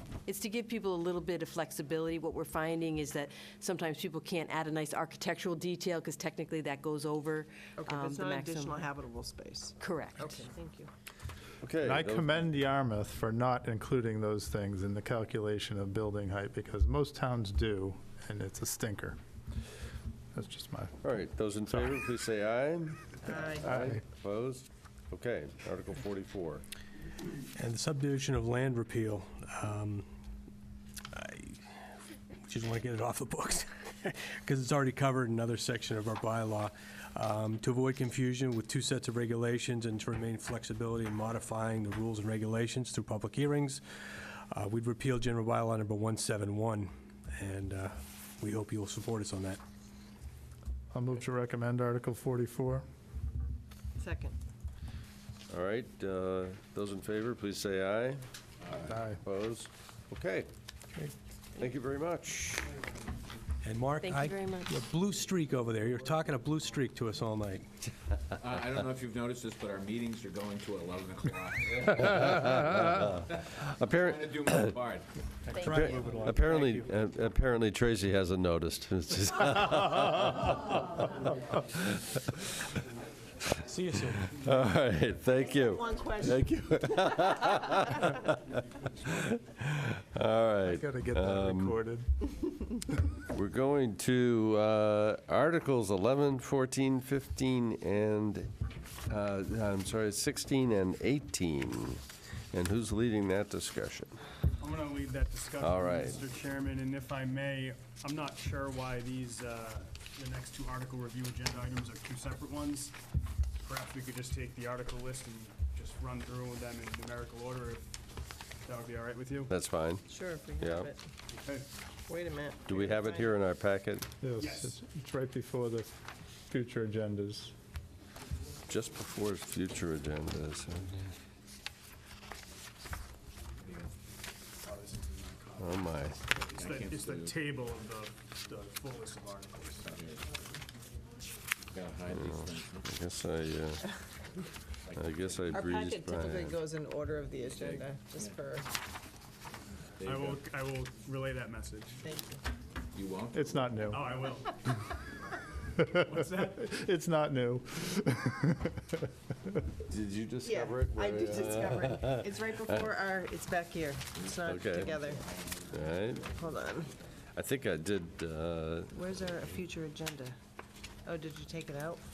It's to give people a little bit of flexibility. What we're finding is that sometimes people can't add a nice architectural detail, because technically that goes over Okay, but um, it's the not additional maximum. habitable space. Correct. Thank you. Okay. And I those- commend Yarmouth for not including those things in the calculation of building height, because most towns do, and it's a stinker. That's just my, All right, those in favor, please say aye. Aye. Opposed? Okay, Article 44. And the subdivision of land repeal, um, I just want to get it off the books, because it's already covered in another section of our bylaw. Um, To avoid confusion with two sets of regulations and to remain flexibility in modifying the rules and regulations through public hearings, uh, we'd repeal general bylaw number 171, and uh, we hope you'll support us on that. I'll move to recommend Article 44. Uh, Second. All right, uh, those in favor, please say aye. Aye. Opposed? Okay. Thank you very much. And Mark, Thank you I, very much. your blue streak over there, you're talking a blue streak to us all night. Uh, I don't know if you've noticed this, but our meetings are going to 11 o'clock. I'm Apparently, going to do my part. apparently, uh, apparently Tracy hasn't noticed. It's just- See you soon. All right, thank you. One question. Thank you. All right. Um, Got to get that recorded. We're going to uh, Articles 11, 14, 15, and, uh, I'm sorry, 16 and 18. And who's leading that discussion? I'm going to lead that discussion, All right. Mr. Chairman, and if I may, I'm not sure why these, uh, the next two article review agenda items are two separate ones. Perhaps we could just take the article list and just run through them in numerical order, if that would be all right with you? That's fine. Sure, if we Yeah. have it. Okay. Wait a minute. Do we have it here in our packet? Yes, it's- it's right before the future agendas. Just before future agendas. Oh, my. It's the, it's the table of the, the full list of articles. Gotta hide these things. I guess I, uh, I guess I Our breezed packet by. typically it. goes in order of the agenda, just for, There I you will, go. I will relay that message. thank you. You won't? It's not new. Oh, I will. What's that? It's not new. Did you Yeah, discover it? I Where, did uh, discover it. It's right before our, it's back here. It's not Okay. together. all right. Hold on. I think I did, uh, Where's our future agenda? Oh, did you take it out?